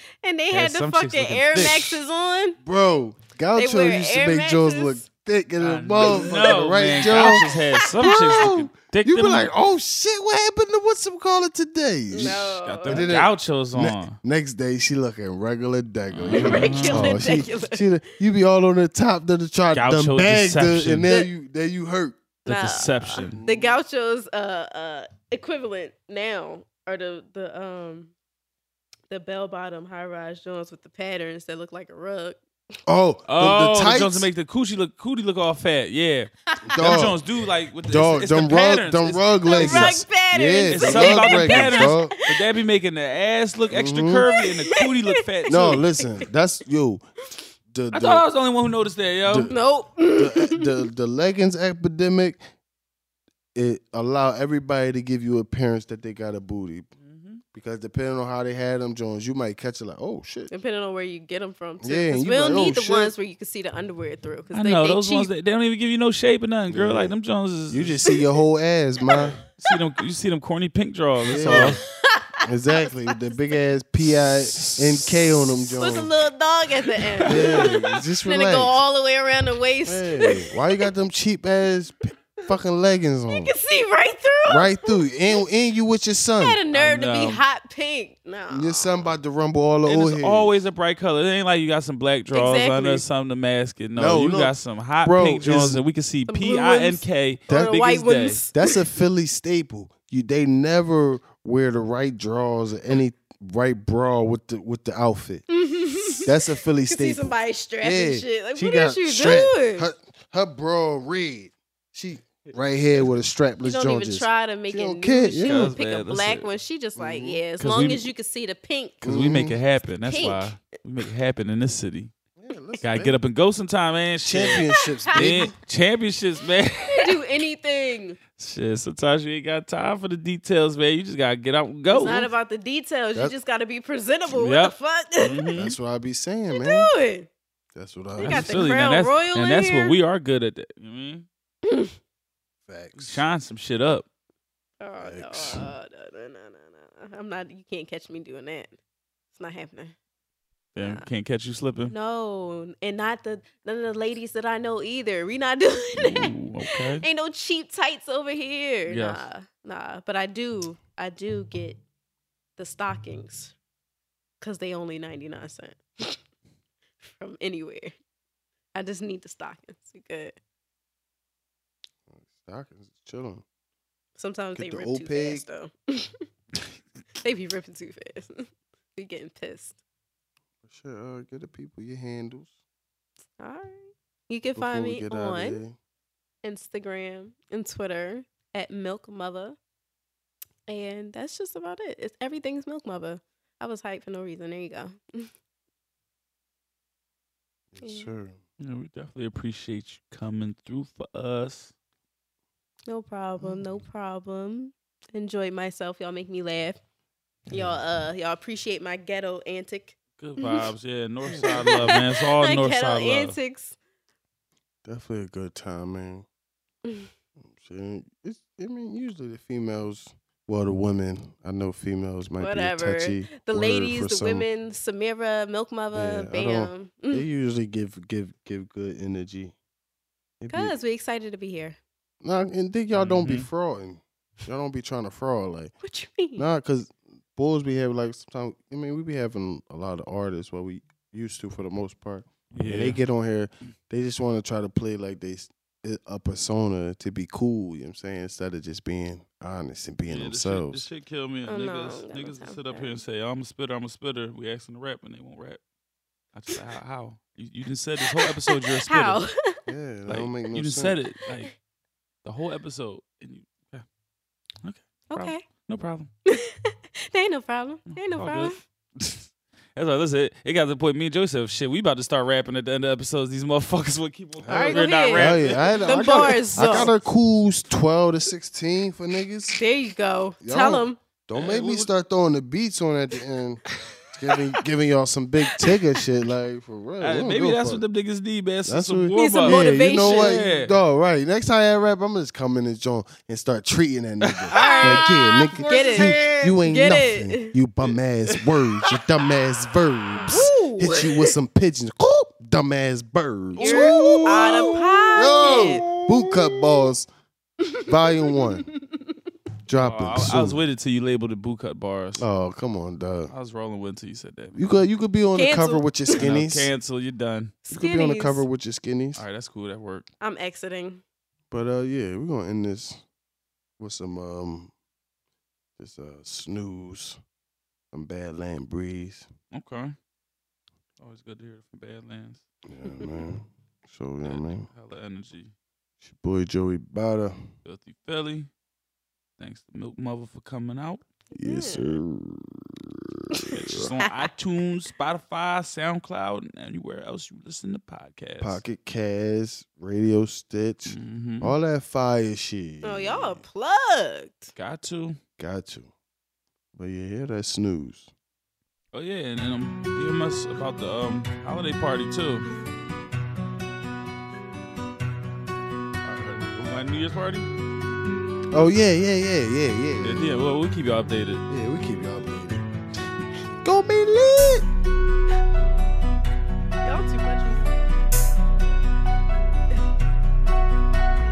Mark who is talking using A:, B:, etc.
A: and they
B: Yeah,
A: had the
B: some chicks
A: fucking
B: looking
A: Air
B: thick.
A: Maxes on.
C: Bro, Gaucho
A: wear
C: used to
A: Air
C: make Jones
A: Maxes.
C: look thick in
B: I
C: the motherfucker,
B: know,
C: right,
B: man.
C: Jones?
B: Gauchos had some
C: Bro,
B: chicks looking thick.
C: You be
B: them-
C: like, oh shit, what happened to what's some call it today?
A: No.
B: got
C: They
B: them
C: did it.
B: gauchos
C: Ne-
B: on.
C: next day, she looking regular degular.
A: Regular
C: Oh, she,
A: degular.
C: she, you be all on the top of the chart,
B: Gaucho
C: dumb bag, dude,
B: deception.
C: and then
A: The-
C: you, then you hurt.
B: The
A: Nah.
B: deception.
C: Mm-hmm.
A: The gauchos uh, uh, equivalent now are the the um the bell bottom high rise joints with the patterns that look like a rug.
C: Oh,
B: Oh,
C: the, the
B: the,
C: tights,
B: Jones make the coochie look cootie look all fat. Yeah,
C: dog,
B: them Jones do like with the,
C: dog,
B: it's, it's
C: them
B: the
C: rug,
B: patterns.
C: them
B: It's-
C: rug legs,
A: rug patterns.
C: yeah,
B: It's
C: the
B: something about
C: rug
B: the
C: legs,
B: patterns.
C: dog.
B: But that be making the ass look extra
C: Mhm.
B: curvy and the cootie look fat.
C: No,
B: too.
C: listen, that's yo, the
B: I
C: the,
B: thought I was the only one who noticed that, yo.
C: The-
A: Nope.
C: the, the the leggings epidemic. It allow everybody to give you appearance that they got a booty
A: Mm-hmm.
C: because depending on how they had them Jones, you might catch it like, oh shit,
A: Depending on where you get them from, too.
C: Yeah,
A: 'Cause
C: you
A: we don't
C: like, oh,
A: need the
C: shit.
A: ones where you can see the underwear through. Cause
B: I
A: they,
B: know
A: they
B: those
A: cheap.
B: ones that they don't even give you no shape or nothing, girl.
C: Yeah.
B: Like them Jones is
C: you just see your whole ass, man.
B: see them you see them corny pink draws. That's
C: Yeah.
B: all.
C: Exactly, with the big ass P I N K on them
A: With a
C: Jones.
A: little dog at the end.
C: Yeah, just
A: Then it go
C: relax.
A: all the way around the waist.
C: Hey, why you got them cheap ass p- fucking leggings on?
A: You can see right through.
C: Right through, and, and you with your
A: I had
C: son.
A: a nerve to
B: know.
A: be hot pink. No.
C: Your son about to rumble all the
B: And
C: old
B: it's
C: head.
B: always a bright color. It ain't like you got some black draws
A: Exactly.
B: under something to mask it. No,
C: No,
B: you
C: no.
B: got some hot
C: Bro,
B: pink
C: it's-
B: draws and we can see
A: blue
B: P I N K
C: That-
A: or the white
B: biggest day.
A: ones.
C: That's a Philly staple. You they never wear the right drawers or any right bra with the with the outfit. That's a Philly
A: You can see
C: staple.
A: somebody strapping shit. Like,
C: she
A: what
C: got
A: is you
C: strap-
A: doing?
C: Her, her bra red. She right here with a strapless
A: You don't
C: joint
A: even
C: just-
A: try to make
C: She
A: it
C: don't
A: new.
C: care,
A: She
C: yeah.
A: gonna pick
B: Man,
A: a
B: that's
A: black
B: it.
A: one. She just like,
C: Mhm.
A: yeah, as
B: 'Cause
A: long
B: we-
A: as you can see the pink.
B: because we make it happen. That's
A: Pink.
B: why we make it happen in this city.
C: Mm-hmm. Yeah, listen,
B: Gotta
C: man.
B: get up and go sometime, man. Shit.
C: championships,
B: Yeah,
C: baby.
B: championships, man.
A: Do you anything.
B: Shit, sometimes you ain't got time for the details, man. You just gotta get out and go.
A: It's not about the details.
C: That's-
A: you just got to be presentable.
B: Yep.
A: What the fuck?
B: Mhm.
C: That's what I be saying,
A: What
C: man.
A: you doing?
C: That's what
A: We
C: I
A: got
B: That's
A: the
B: Philly.
A: Crown
B: now that's,
A: Royal in
B: and that's
A: here.
B: what we are good at. That. You know what I mean?
C: facts.
B: Shine some shit up.
A: Oh, no,
C: Yikes.
A: oh, no, no, no, no, no. I'm not. You can't catch me doing that. It's not happening.
B: Damn,
A: Nah.
B: can't catch you slipping.
A: No, and not the none of the ladies that I know either. We not doing that.
B: Ooh, okay.
A: Ain't no cheap tights over here.
B: Yes.
A: Nah, nah. But I do, I do get the stockings because they only ninety nine cent from anywhere. I just need the stockings. We good.
C: Stockings, chilling.
A: Sometimes
C: Get
A: they
C: the
A: rip
C: old
A: too
C: pig.
A: fast though. they be ripping too fast. we getting pissed.
C: Sure, uh, get the people your handles.
A: All right. You can
C: before
A: find
C: we
A: me
C: get out of
A: on
C: here.
A: Instagram and Twitter at Milk Mother. And that's just about it. It's everything's Milk Mother. I was hyped for no reason. There you go.
C: Yes,
A: Yeah.
C: sir.
B: Yeah, we definitely appreciate you coming through for us.
A: No problem.
B: Mm.
A: No problem. Enjoyed myself. Y'all make me laugh. Y'all uh y'all appreciate my ghetto antic.
B: Good vibes, yeah. North side love, man. It's all
A: my
B: north
A: ghetto
B: side love.
A: antics.
C: Definitely a good time, man.
A: Mm.
C: Shit, It's, I mean, usually the females, well, the women. I know females might be
A: Whatever.
C: a touchy.
A: The
C: word
A: ladies,
C: for
A: the
C: some.
A: women, Samira, Milk Mother,
C: Yeah, I
A: bam. Mm.
C: don't- They usually give give give good energy. It be-
A: Because we excited to be here.
C: Nah, and think y'all don't be
B: Mhm.
C: frauding. Y'all don't be trying to fraud like
A: What you mean?
C: nah, cause bulls be having like sometimes. I mean, we be having a lot of artists what we used to for the most part.
B: Yeah.
C: And they get on here, they just want to try to play like they s- a persona to be cool. You know what I'm saying instead of just being honest and being
B: Yeah, this shit- This
C: themselves.
B: shit, kill me.
A: Oh, no, I
B: niggas
A: don't
B: niggas
A: have
B: will sit up
A: time.
B: here and say, I'm a spitter, I'm a spitter. We ask them to rap and they won't rap. I just like, how? how? You, you just said this whole episode you're a spitter.
A: How?
C: Yeah, that
B: Like,
C: don't make no
B: you
C: sense.
B: just said it. Like the whole episode. And you,
A: okay.
B: no problem.
A: There ain't no problem. There ain't no
B: All
A: problem.
B: good. That's why listen, it, it got to the point me and Joey said, shit, we about to start rapping at the end of episodes. These motherfuckers will keep on
C: All right,
B: we're
A: go
B: not
C: Hell
A: ahead.
B: rapping.
C: yeah, I had
A: Them
C: I got,
A: bars,
C: I got
A: though.
C: a cool twelve to sixteen for niggas.
A: There you go.
C: Y'all
A: Tell
C: don't-
A: them.
C: Don't
B: Hey,
C: make
B: what
C: me
B: was-
C: start throwing the beats on at the end, giving giving y'all some big ticket shit like for real.
B: All right,
C: We don't
B: maybe
C: give a
B: that's what
C: fuck.
B: them niggas need, man. Some,
C: That's
B: some
C: what-
B: warm
A: Need some
B: up.
C: yeah, you know what?
B: motivation. Yeah.
C: Dog, right. Next time I rap, I'm just come in this joint and start treating that nigga.
A: Ah,
C: like, yeah, nigga,
A: get it.
C: You, you ain't
A: Get
C: nothing.
A: it.
C: You bum ass words. You dumb ass verbs.
A: Ooh.
C: Hit you with some pigeons. Coop, dumb ass birds.
A: You're out of pocket.
C: Yo, boot cut balls, volume one, dropping.
B: Oh, I, I was
C: soon.
B: with it till you labeled the boot cut bars.
C: Oh come on, dog.
B: I was rolling with it till you said that.
C: You could you could be on the cover
A: Cancel.
C: with your
B: No,
C: skinnies.
B: cancel. You're done.
C: you could be on the
A: Skinnies.
C: cover with your skinnies.
B: All right, that's cool. That worked.
A: I'm exiting.
C: But uh, yeah, we're gonna end this with some um, this uh snooze, some Badland breeze.
B: Okay. Always good to hear it from Badlands.
C: Yeah, man. So yeah, man.
B: Hella energy.
C: It's your boy Joey Bada.
B: Filthy Philly. Thanks to Milk Mother for coming out.
C: Yes, sir.
B: Catch us on iTunes, Spotify, SoundCloud, and anywhere else you listen to podcasts.
C: Pocket Cast, Radio Stitch,
B: Mhm.
C: all that fire shit.
A: Oh, y'all are plugged.
B: Got to.
C: got you. But you hear that snooze?
B: Oh yeah, and then um, DM us about the um holiday party too. Alright, My New Year's party?
C: Oh yeah, yeah, yeah, yeah, yeah.
B: Yeah, yeah, well, we'll keep you updated.
C: Yeah, we keep y'all updated. Go be lit.
A: Y'all too much.